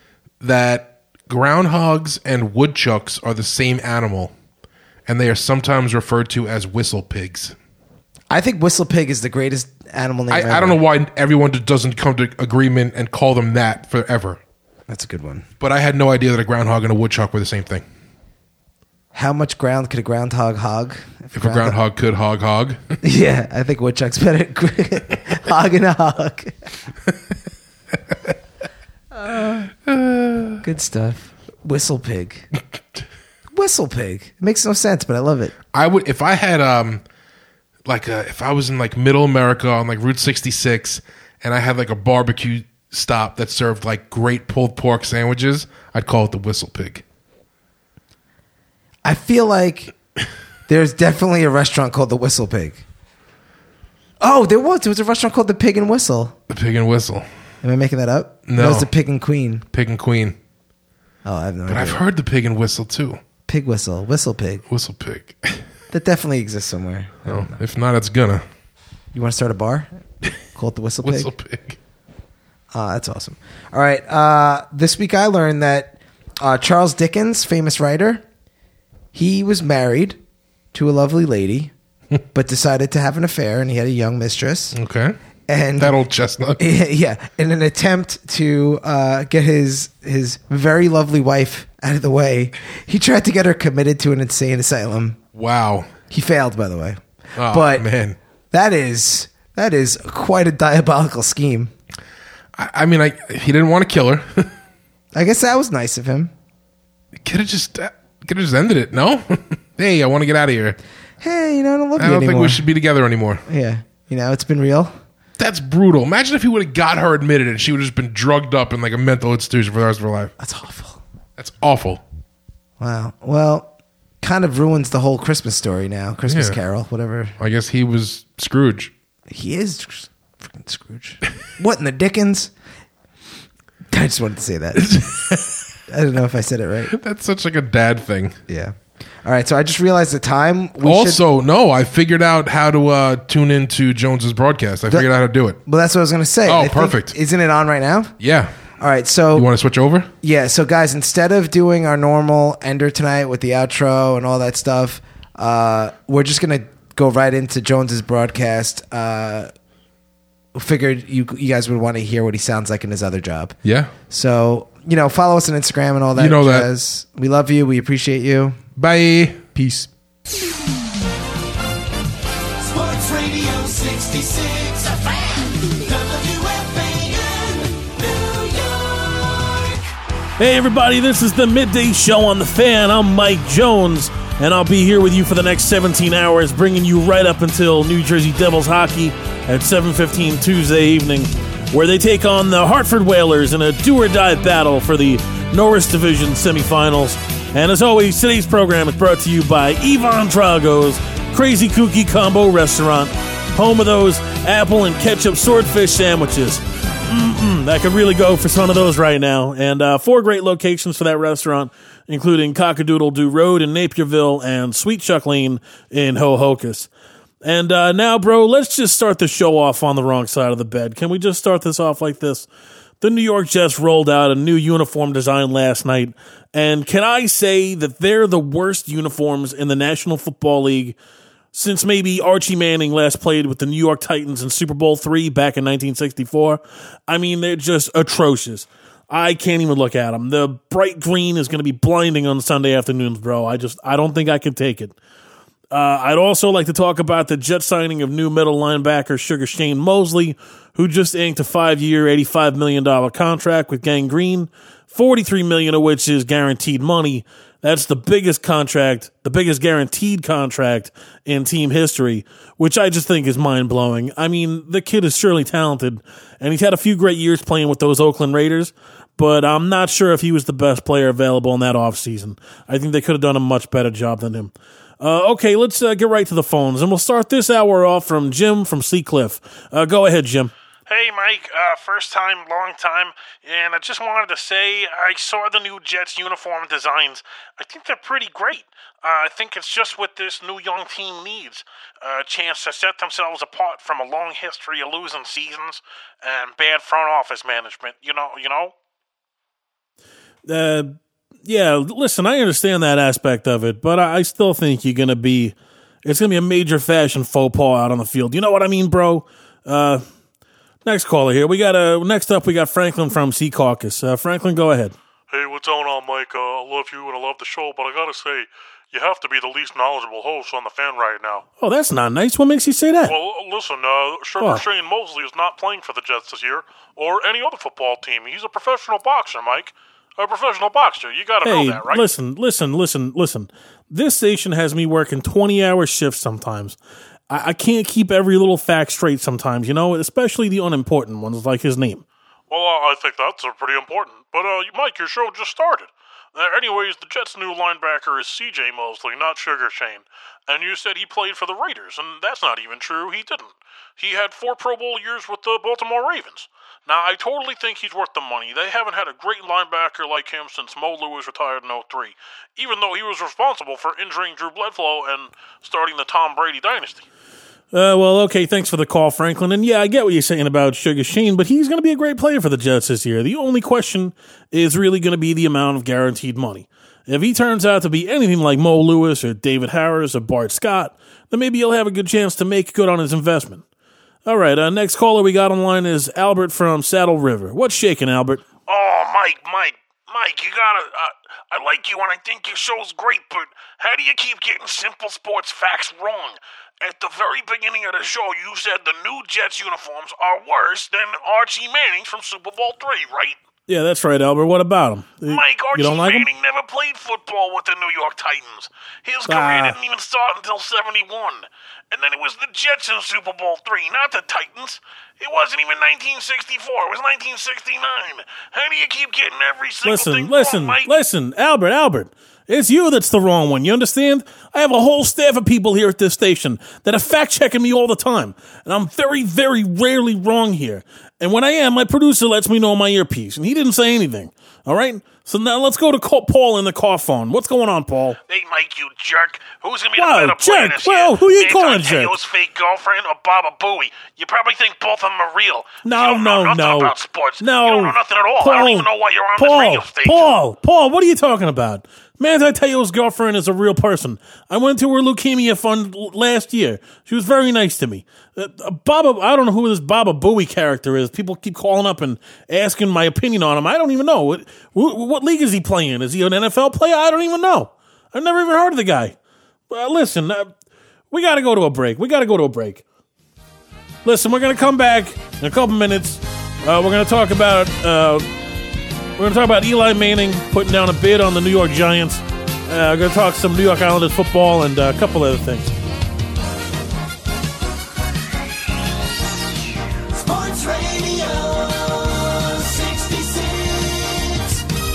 that groundhogs and woodchucks are the same animal, and they are sometimes referred to as whistle pigs. I think whistle pig is the greatest animal name. I, I ever. don't know why everyone doesn't come to agreement and call them that forever. That's a good one. But I had no idea that a groundhog and a woodchuck were the same thing. How much ground could a groundhog hog? If a groundhog could hog hog, yeah, I think woodchuck's better. hog and a hog. Uh, good stuff. Whistle pig. Whistle pig makes no sense, but I love it. I would. If I had um, like uh if I was in like Middle America on like Route 66, and I had like a barbecue stop that served like great pulled pork sandwiches, I'd call it the whistle pig. I feel like there's definitely a restaurant called the Whistle Pig. Oh, there was. There was a restaurant called the Pig and Whistle. The pig and whistle, Am I making that up? No. That was the pig and queen. pig and queen. Oh, I have no But I've idea. heard the pig and whistle too. Pig whistle, whistle pig. Whistle pig. That definitely exists somewhere. Oh, if not, it's gonna You want to start a bar? Call it the whistle pig. whistle pig. Ah, that's awesome. All right. Uh, this week I learned that uh, Charles Dickens, famous writer, he was married to a lovely lady, but decided to have an affair, and he had a young mistress. Okay, And that old chestnut. yeah, in an attempt to uh, get his his very lovely wife out of the way, he tried to get her committed to an insane asylum. Wow. He failed, by the way. Oh, but man. that is that is quite a diabolical scheme. I, I mean, I he didn't want to kill her. I guess that was nice of him. uh, could have just could have just ended it. No, hey, I want to get out of here. hey, you know, I don't love I you don't anymore. think we should be together anymore. Yeah, you know, it's been real. That's brutal. Imagine if he would have got her admitted and she would have just been drugged up in like a mental institution for the rest of her life. That's awful. That's awful. Wow. Well, kind of ruins the whole Christmas story now. Christmas Yeah. Carol, whatever. I guess he was Scrooge. He is Sc- freaking Scrooge. what in the dickens? I just wanted to say that. I don't know if I said it right. That's such like a dad thing. Yeah. All right. So I just realized the time. We should, also, no, I figured out how to uh, tune into Jones's broadcast. I figured out how to do it. well, that's what I was going to say. Oh, I think- perfect. isn't it on right now? Yeah. All right. So You want to switch over? Yeah, so guys, instead of doing our normal ender tonight with the outro and all that stuff, uh, we're just gonna go right into Jones's broadcast. Uh, figured you you guys would want to hear what he sounds like in his other job. Yeah. So you know, follow us on Instagram and all that. You know that. jazz. we love you. We appreciate you. Bye. Peace. Sports Radio 66 WFAN New York Hey, everybody, this is the Midday Show on The Fan. I'm Mike Jones, and I'll be here with you for the next 17 hours, bringing you right up until New Jersey Devils hockey at 7.15 Tuesday evening, where they take on the Hartford Whalers in a do-or-die battle for the Norris Division semifinals. And as always, today's program is brought to you by Ivan Drago's Crazy Kooky Combo Restaurant, home of those apple and ketchup swordfish sandwiches. I could really go for some of those right now. And uh, four great locations for that restaurant, including Cockadoodle Doo Road in Naperville and Sweet Chuck Lane in Hohokus. And uh, now, bro, let's just start the show off on the wrong side of the bed. Can we just start this off like this? The New York Jets rolled out a new uniform design last night. And can I say that they're the worst uniforms in the National Football League since maybe Archie Manning last played with the New York Titans in Super Bowl three back in 1964. I mean, they're just atrocious. I can't even look at them. The bright green is going to be blinding on Sunday afternoons, bro. I just, I don't think I can take it. Uh, I'd also like to talk about the jet signing of new middle linebacker Sugar Shane Mosley, who just inked a five-year, eighty-five million dollar contract with Gang Green, forty-three million of which is guaranteed money. That's the biggest contract, the biggest guaranteed contract in team history, which I just think is mind blowing. I mean, the kid is surely talented, and he's had a few great years playing with those Oakland Raiders but I'm not sure if he was the best player available in that offseason. I think they could have done a much better job than him. Uh, okay, let's uh, get right to the phones, and we'll start this hour off from Jim from Sea Cliff. Uh, go ahead, Jim. Hey, Mike. Uh, first time, long time. And I just wanted to say I saw the new Jets uniform designs. I think they're pretty great. Uh, I think it's just what this new young team needs uh, a chance to set themselves apart from a long history of losing seasons and bad front office management. You know, you know? Uh, yeah, listen, I understand that aspect of it, but I, I still think you're going to be. It's going to be a major fashion faux pas out on the field. You know what I mean, bro? Uh, next caller here. We got uh, next up. We got Franklin from Sea Caucus. Uh, Franklin, go ahead. Hey, what's going on, Mike? Uh, I love you and I love the show, but I gotta say, you have to be the least knowledgeable host on the fan right now. Oh, that's not nice. What makes you say that? Well, listen, uh, Sugar Oh. Shane Mosley is not playing for the Jets this year or any other football team. He's a professional boxer, Mike. A professional boxer. You got to hey, know that, right? listen, listen, listen, listen. This station has me working 20 hour shifts sometimes. I, I can't keep every little fact straight sometimes, you know, especially the unimportant ones like his name. Well, uh, I think that's uh, pretty important. But, uh, Mike, your show just started. Uh, anyways, the Jets' new linebacker is C.J. Mosley, not Sugar Shane. And you said he played for the Raiders, and that's not even true. He didn't. He had four Pro Bowl years with the Baltimore Ravens. Now, I totally think he's worth the money. They haven't had a great linebacker like him since Mo Lewis retired in 03, even though he was responsible for injuring Drew Bledsoe and starting the Tom Brady dynasty. Uh, well, okay, thanks for the call, Franklin. And yeah, I get what you're saying about Sugar Shane, but he's going to be a great player for the Jets this year. The only question is really going to be the amount of guaranteed money. If he turns out to be anything like Mo Lewis or David Harris or Bart Scott, then maybe he'll have a good chance to make good on his investment. All right, uh, next caller we got online is Albert from Saddle River. What's shaking, Albert? Oh, Mike, Mike, Mike, you gotta. Uh, I like you and I think your show's great, but how do you keep getting simple sports facts wrong? At the very beginning of the show, you said the new Jets uniforms are worse than Archie Manning's from Super Bowl three, right? Yeah, that's right, Albert. What about him? Mike, you Archie don't like him? Manning never played football with the New York Titans. His career Ah. didn't even start until 71. And then it was the Jets in Super Bowl three, not the Titans. It wasn't even 1964, it was 1969. How do you keep getting every single Listen, thing listen, wrong, Mike? listen, Albert, Albert. It's you that's the wrong one. You understand? I have a whole staff of people here at this station that are fact checking me all the time, and I'm very, very rarely wrong here. And when I am, my producer lets me know in my earpiece, and he didn't say anything. All right. So now let's go to call Paul in the car phone. What's going on, Paul? Hey, Mike, you jerk. Who's going to be Wow, the better player jerk. this year? Well, who you Nancy calling jerk? Teo's fake girlfriend or Baba Booey? You probably think both of them are real. No, you don't know no, nothing no. about sports. No. You don't know nothing at all. I Paul, don't even know why you're on Paul, this radio station. Paul, Paul, what are you talking about? Man, I tell you, his girlfriend is a real person. I went to her leukemia fund l- last year. She was very nice to me. Uh, uh, Baba, I don't know who this Baba Booey character is. People keep calling up and asking my opinion on him. I don't even know. What, wh- what league is he playing? Is he an NFL player? I don't even know. I've never even heard of the guy. Uh, listen, uh, we got to go to a break. We got to go to a break. Listen, we're gonna come back in a couple minutes. Uh, we're gonna talk about uh, we're gonna talk about Eli Manning putting down a bid on the New York Giants. Uh, we're gonna talk some New York Islanders football and uh, a couple other things.